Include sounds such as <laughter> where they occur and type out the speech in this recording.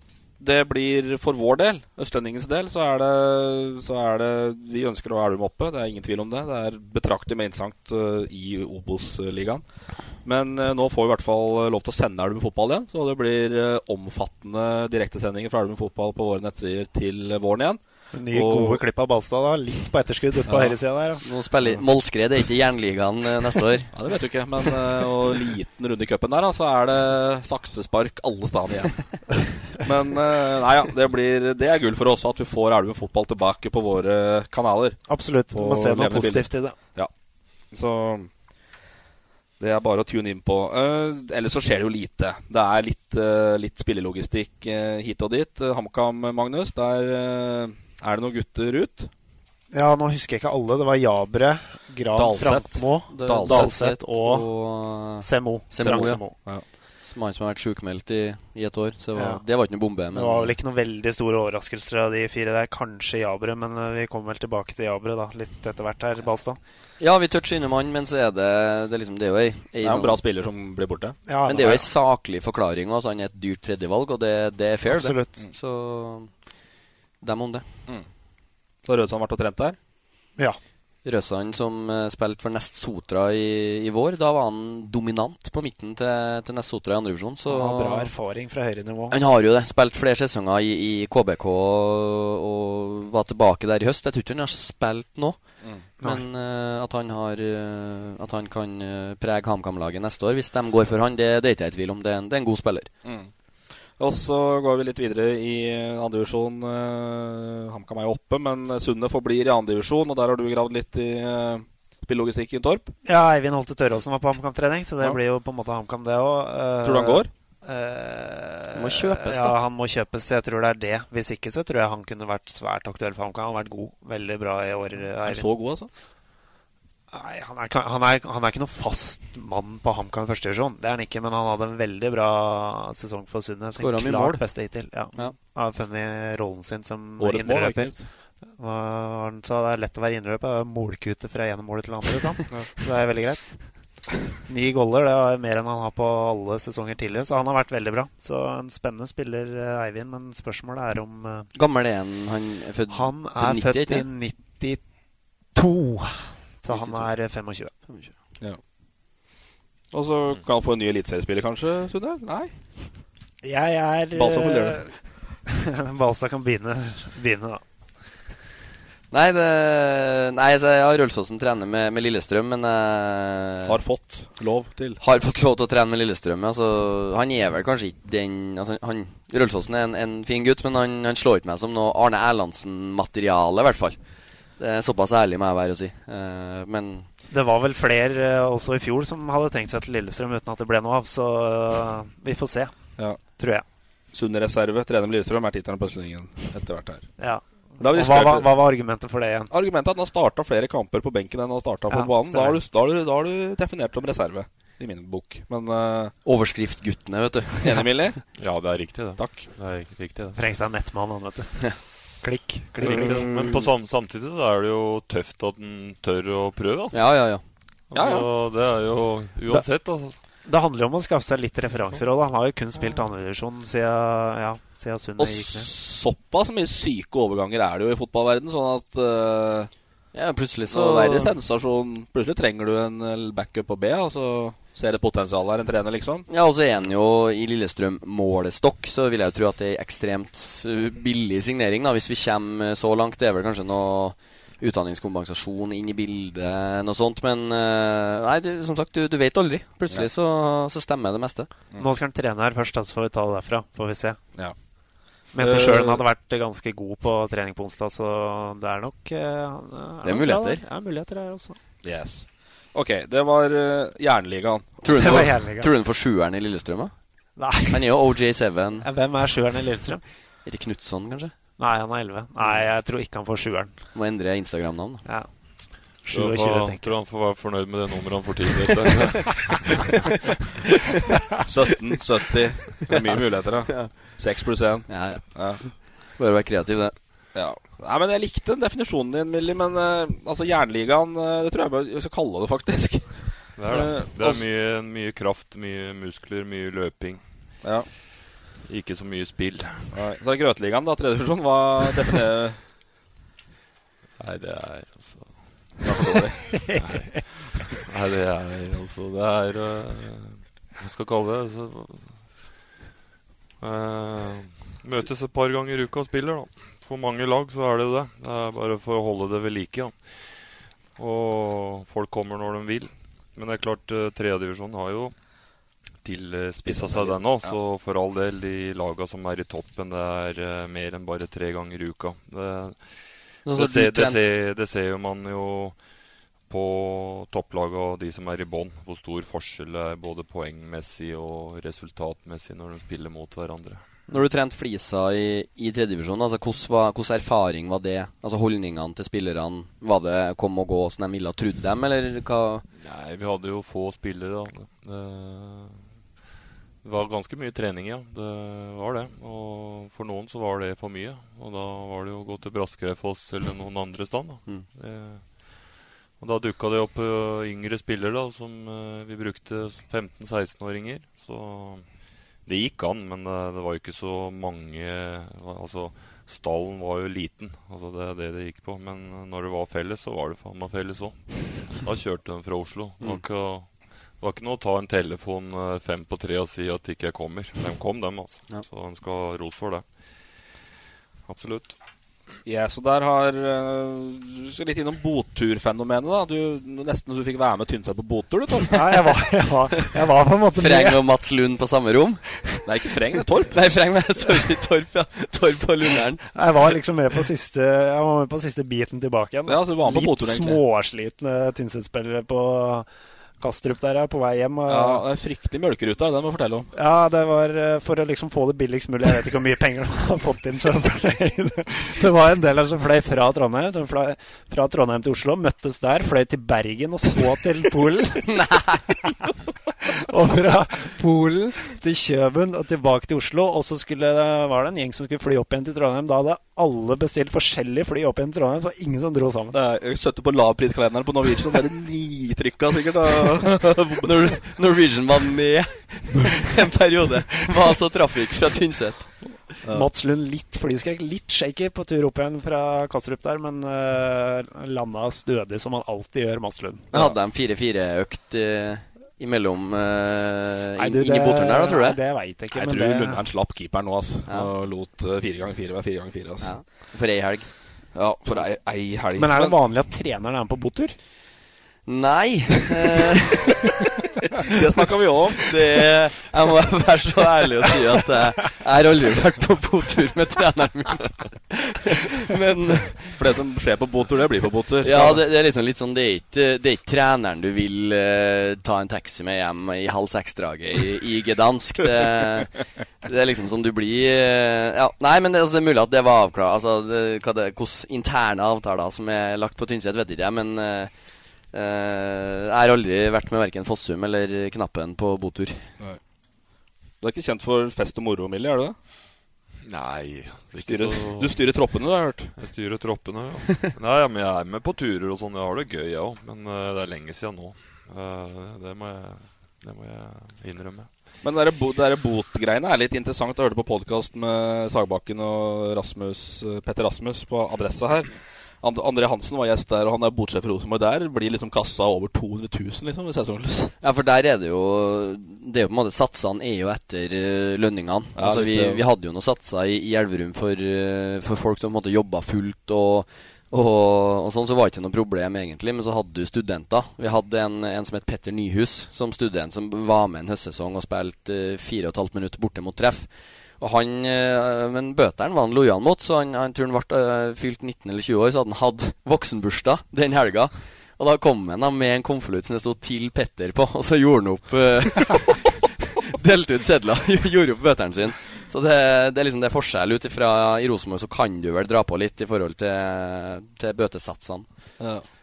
det blir for vår del, østlendingens del, så er, det, så er det Vi ønsker å ha Elverum oppe, det er ingen tvil om det. Det er betraktelig mer interessant uh, i Obos-ligaen. Men uh, nå får vi i hvert fall lov til å sende Elverum fotball igjen. Så det blir uh, omfattende direktesendinger fra Elverum fotball på våre nettsider til våren igjen. Nye, og, gode klipp av Balstad. da Litt på etterskudd på ja. høyresida der. Nå spiller Målskred er ikke Jernligaen neste år. ja, Det vet du ikke. Men og liten runde i cupen der, da, så er det saksespark alle steder igjen. <laughs> men nei ja, det, blir, det er gull for oss at vi får Elven fotball tilbake på våre kanaler. Absolutt. Vi må se noe positivt i det. Ja. Så det er bare å tune inn på. Uh, ellers så skjer det jo lite. Det er litt, uh, litt spillelogistikk uh, hit og dit. HamKam, Magnus, der er det noen gutter ut. Ja, nå husker jeg ikke alle. Det var Jabre, Gran Frankmo, Dalseth og, og Semo. Semo, ja. Ja. mann som har vært sjukmeldt i, i et år. Så det var, Ja. det var ikke noe bombe. Men Det var vel ikke noen veldig store overraskelser av de fire der. Kanskje Jabre, men eh, vi kommer vel tilbake til Jabre da, litt etter hvert her, Balstad. Ja, vi toucher innom han, men så er det Det er, liksom, det er jo ei, ei ja, en bra spiller som blir borte. Ja, Men det er jo ei saklig forklaring. Altså, han er et dyrt tredjevalg, og det, det er fair. det. Absolutt. Så dem om det. Så har Rødsand vært og trent der? Ja. Røsand som uh, spilte for Nest Sotra i, i vår. Da var han dominant på midten til, til Nest Sotra i andredivisjon. Så Han har bra erfaring fra høyre nivå. han har jo det. Spilt flere sesonger i, i KBK og, og var tilbake der i høst. Jeg tror ikke han har spilt nå. Mm. Men uh, at han har uh, At han kan eh, prege HamKam-laget neste år, hvis de går for han, det, det er ikke jeg i tvil om. Det er en, det er en god spiller. Mm. Og så går vi litt videre i andredivisjon. Uh, HamKam er jo oppe, men Sunne forblir i andredivisjon, og der har du gravd litt i uh, spillogistikken, Torp. Ja, Eivind Holte Tørråsen var på HamKam-trening, så det Ja. blir jo på en måte HamKam, det òg. Tror du han går? han må kjøpes, da. ja, han må kjøpes. Jeg tror det er det. Hvis ikke så tror jeg han kunne vært svært aktuell for HamKam. Han har vært god. Veldig bra i år. Er han så god, altså? Nei, han er, han, er, han er ikke noen fast mann på HamKam førstedivisjon. Det er han ikke, men han hadde en veldig bra sesong for Sundnes. Skåra mye mål. beste hittil. Ja. Ja. Har funnet rollen sin som innrøper. indreløper. han sa? Det er lett å være indreløper. Det er Målkute fra ene målet til det andre. Sant? Så det er veldig greit. Ni goller, det er mer enn han har på alle sesonger tidligere, så han har vært veldig bra. Så en spennende spiller, eh, Eivind, men spørsmålet er om eh, Gammel er han? Han er født Han er 90, født i 92, så han er 25. 25. Ja. Og så kan han få en ny eliteseriespiller, kanskje, Sunne? Nei? Jeg er Balsa får gjøre det. <laughs> Balsa kan begynne, begynne da. Nei, det, nei så jeg har Rølsåsen trener med, med Lillestrøm, men jeg Har fått lov til. Har fått lov til å trene med Lillestrøm. Altså, han er vel kanskje ikke den altså, han, Rølsåsen er en, en fin gutt, men han, han slår ikke meg som noe Arne Erlandsen-materiale, i hvert fall. Det er Såpass ærlig må jeg være å si. Eh, men Det var vel flere eh, også i fjor som hadde tenkt seg til Lillestrøm uten at det ble noe av, så eh, vi får se, Ja. tror jeg. Sunne reserve, trener med Lillestrøm, er tittelen på Østlendingen etter hvert her. Ja. Da vi hva, hva, hva var argumentet for det igjen? Argumentet er at han har starta flere kamper på benken enn han har starta på banen. Da har, du, da, har du, da har du definert som reserve, i min bok. Men uh, Overskriftguttene, vet du. Enig, Millie? <laughs> Ja, det er riktig, det. Takk. Det er riktig, det. Trengs det en nettmann, han, vet du. <laughs> Klikk, klikk, klikk. det. Men på sam samtidig så er det jo tøft at en tør å prøve. Da. Ja, ja, ja. Ja, ja. Og det er jo uansett, altså. Det handler jo om å skaffe seg litt referanser òg. Han har jo kun spilt andredivisjon siden, ja, siden Sundet gikk ned. Og såpass mye syke overganger er det jo i fotballverden sånn at uh, Ja, plutselig så så det sensasjon Plutselig trenger du en eh, backup på B, og så ser det potensial der, en trener, liksom. Ja, og så er han jo i Lillestrøm målestokk, så vil jeg jo tro at det er ekstremt uh, billig signering, da, hvis vi kommer så langt. Det er vel kanskje noe utdanningskompensasjon inn i bildet, noe sånt. Men uh, nei, du, som sagt, du, du vet aldri. Plutselig så, så stemmer det meste. Nå skal han trene her først, så får vi ta det derfra. Får vi se. Ja. Mente Eh, sjøl han hadde vært ganske god på trening på onsdag, så det er nok eh, han Det er muligheter. Det Ja, muligheter her også. Yes. Ok, det var uh, Jernligaen. Tror du han får- jævlig gøy. tror du han får sjueren i Lillestrøm? da? Nei. Han er jo OJ7. Ja, Hvem er sjueren i Lillestrøm? Er det Knutson, kanskje? Nei, han er 11. Nei, jeg tror ikke han får sjueren. Må endre Instagram-navn. Ja. Tror 27, han får- tror han får være fornøyd med det nummeret han får tildelt. 1770. <laughs> Det er mye muligheter, da. 6 pluss 1. Ja, ja. Ja. Bare være kreativ, det. Ja. Nei, men Jeg likte definisjonen din, Millie. Men uh, altså Jernligaen uh, Det tror jeg bare skal kalle det, faktisk. <laughs> Det er, det. Eh, det er mye, mye kraft, mye muskler, mye løping. Ja. Ikke så mye spill. Nei. Så er det Grøtligaen, da. Tredje divisjon. Hva definerer Nei, det er altså. Nei, <laughs> Nei, det er altså Det er uh, Hva skal jeg kalle det? Så, uh, møtes et par ganger i uka og spiller, da. For mange lag så er det det. Det er bare for å holde det ved like. Ja. Og folk kommer når de vil. Men det er klart, tredjedivisjonen tredjedivisjon har jo tilspissa seg den òg. Så for all del, de laga som er i toppen, det er eh, mer enn bare tre ganger i uka. Det, det, ser, det, ser, det ser jo man jo på topplaget og de som er i bånn, hvor stor forskjell det er både poengmessig og resultatmessig når de spiller mot hverandre. Når du trente Flisa i, i tredjedivisjon, altså, hvordan, erfaring var det? Altså Holdningene til spillerne? Var det kom og gå som de ville ha trodd dem, eller hva? Nei, vi hadde jo få spillere. Det, Det var ganske mye trening, ja. Det var det. Og for noen så var det for mye. Og da var det jo å gå til Braskereidfoss eller noen andre sted. Da. Mm. Det, og da dukka det opp yngre spillere da, som vi brukte 15-16-åringer. Så det gikk an, men uh, det var jo ikke så mange Altså, stallen var jo liten. Altså, det er det det gikk på. Men når det var felles, så var det faen meg felles òg. Da kjørte de fra Oslo. Det var, ikke, det var ikke noe å ta en telefon fem på tre og si at ikke jeg kommer. De kom, dem, altså. Ja. Så de skal ha ros for det. Absolutt. Ja, så der har uh, Du skal litt innom boturfenomenet, da. Du, nesten så du fikk være med Tynset på botur, du, Torp. Ja, jeg var, jeg var, jeg var på en måte Freng og Mats Lund på samme rom? Nei, ikke Freng, det er Torp. Nei, Freng, men sorry, Torp, ja. Torp og Lunderen. Jeg var liksom med på siste Jeg var med på siste biten tilbake igjen. Ja, så du var med på Litt boturen, egentlig. småslitne Tynset-spillere på Kastrup der, på vei hjem. Og, Ja, det er fryktelig mjølkeruta, det må jeg fortelle om. Ja, det var eh, for å liksom få det billigst mulig. Jeg vet ikke hvor mye penger de har fått inn. Så det var en del her som fløy fra Trondheim som fløy fra Trondheim til Oslo. Møttes der, fløy til Bergen og så til Polen. <laughs> <laughs> og fra Polen til Kjøben og tilbake til Oslo. Og så skulle, var det en gjeng som skulle fly opp igjen til Trondheim. Da hadde alle bestilt forskjellige fly opp igjen til Trondheim, så ingen som dro sammen. Nei, Jeg søtte på lavpriskalenderen på Norwegian og bare nitrykka sikkert. Da. <laughs> Når Norwegian var med en periode, var så trafikk fra Tynset. Mats Lund litt flyskrekk, litt shaky på tur opp igjen fra Kastrup der, men uh, landa stødig som han alltid gjør, Mats Lund. Hadde de 4-4-økt uh, imellom uh, Nei, inn, du, inn i boturen der, da, tror du? Nei, det veit jeg ikke. Jeg men tror det- Lundheim slapp keeperen nå, altså. Ja. Og lot eh, fire ganger fire være fire ganger fire. Altså. Ja. For ei helg. Ja, for ei, ei helg. Men er det vanlig at treneren er med på botur? Nei. eh, <laughs> Det snakka vi om. Det, jeg må være så ærlig å si at jeg, jeg har aldri vært på botur med treneren min. Men For det som skjer på botur, det blir på botur. ja, det, det er liksom litt sånn Det er ikke, det er ikke treneren du vil uh, ta en taxi med hjem i halv seks-draget i, i Gdansk. Det, det er liksom sånn du blir uh, Ja, nei, men det, altså, det er mulig at det var avklart. Altså, Hvilke interne avtaler som er lagt på Tynset, vet ikke jeg, men eh, eh, jeg har aldri vært med verken Fossum eller Knappen på botur. Nei. Du er ikke kjent for fest og moro, Millie, er du det? Nei. det er ikke Styrer, så- Du styrer troppene, du har jeg hørt. Jeg styrer troppene, ja. Nei, ja, men jeg er med på turer og sånn. Jeg har det gøy, jeg òg. Men eh, det er lenge siden nå. Eh, det, må jeg, det må jeg innrømme. Men det der botgreiene er litt interessant. Jeg hørte på podkast med Sagbakken og Rasmus, eh, Petter Rasmus på Adressa her. And André Hansen var gjest der, og han er bortsett fra Rosenborg der. Blir liksom kassa over 200 000 liksom, ved sesongløs. Ja, for der er det jo Det er jo på en måte Satsene er jo etter eh, lønningene. Ja, altså, vi, vi hadde jo noen satser i, i Elverum for, eh, for folk som på en måte jobba fullt og, og, og sånn, så var det ikke noe problem egentlig. Men så hadde du studenter. Vi hadde en, en som het Petter Nyhus som student, som var med en høstsesong og spilte eh, fire og et halvt minutt borte mot treff. Og han, eh, Men bøteren var han lojal mot, så han, han tror han ble eh, fylt 19 eller 20 år, så hadde han hatt voksenbursdag den helga. Og da kom han da med en konvolutt som det sto 'Til Petter' på, og så gjorde han opp eh, <laughs> Delte ut sedler, <laughs> gjorde opp bøteren sin. Så det, det er liksom det forskjell ut ifra I Rosenborg så kan du vel dra på litt i forhold til, til bøtesatsene. Ja.